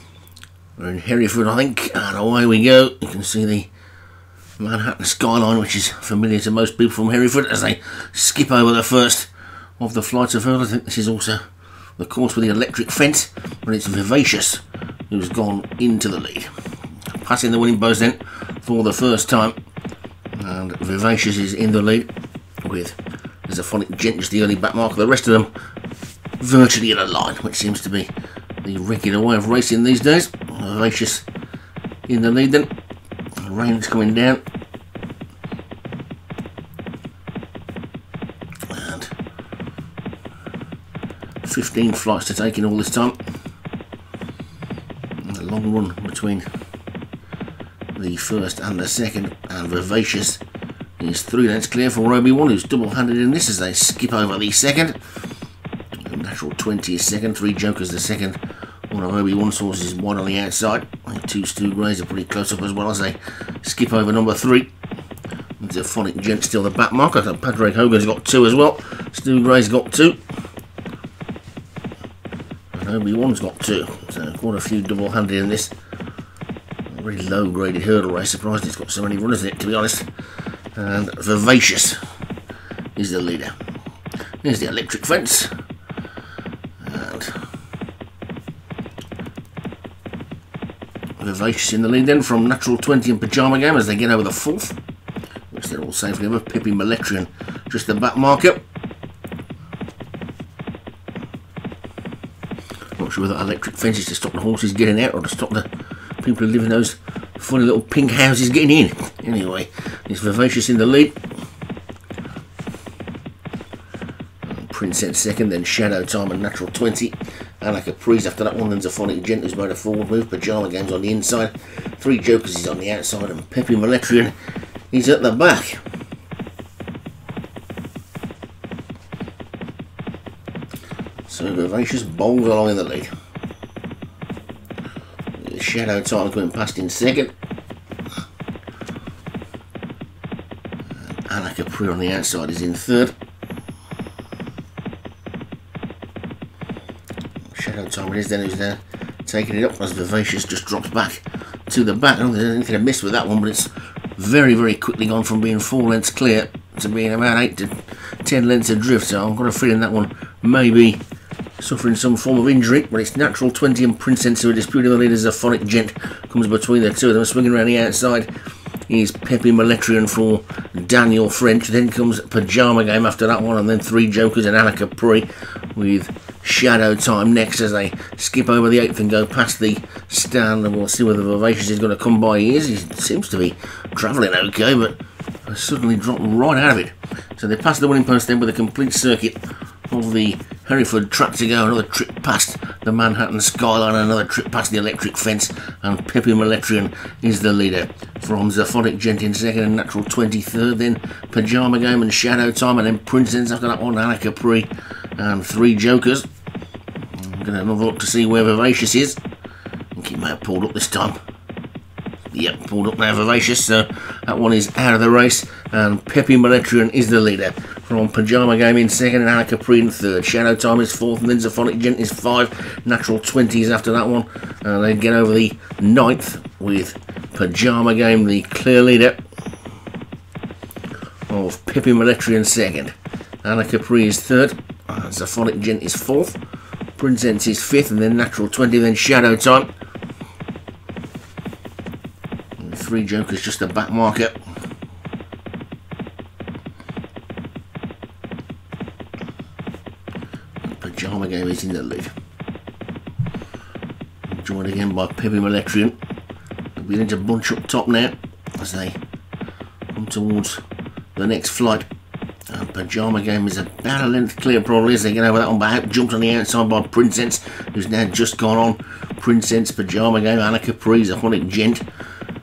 We're in Hereford, I think. And away we go. You can see the Manhattan skyline, which is familiar to most people from Hereford, as they skip over the first of the flights of hurdles. I think this is also the course with the electric fence, but it's Vivacious who's gone into the lead. Passing the winning post then for the first time, and Vivacious is in the lead with there's a gent just the early back mark. The rest of them virtually in a line, which seems to be the regular way of racing these days. Vivacious in the lead then. The rain's coming down. 15 flights to take in all this time. And a long run between the first and the second. And Vivacious is three lengths clear for Roby One, who's double handed in this as they skip over the second. Natural 20 is second, three Jokers the second. One of Obi One sources one on the outside. Two Stu Greys are pretty close up as well as they skip over number three. Zaphonic Gent still the back marker. Padraig Hogan's got two as well. Stu Gray's got two. And Obi One's got two. So quite a few double handed in this really low graded hurdle race. Surprised it's got so many runners in it to be honest. And Vivacious is the leader. Here's the electric fence. And Vivacious in the lead then from Natural 20 and Pyjama Game as they get over the fourth, which they're all safely over. Peppy Moletrian just the back marker. Sure whether electric fences to stop the horses getting out or to stop the people who live in those funny little pink houses getting in. Anyway, he's Vivacious in the lead. Prince Princess second, then Shadow Time and Natural 20. Anna Capri's after that one, then Zaphonic Gent who's made a forward move. Pyjama Game's on the inside. Three Jokers is on the outside, and Peppy Moletrian is at the back. So Vivacious bowls along in the lead. Shadow Time coming past in second. Anna Capri on the outside is in third. Shadow Time is then who's there taking it up as Vivacious just drops back to the back. I don't think there's anything to miss with that one, but it's very, very quickly gone from being four lengths clear to being about eight to ten lengths adrift. So I've got a feeling that one may be suffering some form of injury, but it's natural 20 and Princess who are disputing the leaders. phonic Gent comes between the two of them, swinging around the outside. Is Peppy Moletrian for Daniel French. Then comes Pyjama Game after that one, and then three Jokers and Anna Capri with Shadow Time next as they skip over the eighth and go past the stand. And we'll see whether Vivacious is going to come by. He is. He seems to be travelling okay, but suddenly dropped right out of it. So they pass the winning post then with a complete circuit of the Hereford track to go. Another trip past the Manhattan skyline, another trip past the electric fence, and Peppy Moletrian is the leader. From Zaphonic Gent in second and Natural 23rd, then Pyjama Game and Shadow Time, and then Princess after that one, Anna Capri, and three Jokers. I'm going to have a look to see where Vivacious is. I think he may have pulled up this time. Yep, pulled up now Vivacious, so that one is out of the race, and Peppy Moletrian is the leader. From Pyjama Game in second, and Anna Capri in third. Shadow Time is fourth, and then Zaphonic Gent is five. Natural 20s after that one. And they get over the ninth with Pyjama Game, the clear leader of Peppy Moletrian second. Anna Capri is third. Uh, Zaphonic Gent is fourth. Princess is fifth, and then Natural 20, then Shadow Time. Three Jokers just a back marker. Pyjama Game is in the lead. Joined again by Peppy Moletrian. They're to bunch up top now as they come towards the next flight. Uh, Pyjama Game is about a length clear probably as they get over that one back. Jumped on the outside by Princess, who's now just gone on. Princess, Pyjama Game, Anna Capri, Zaphonic Gent.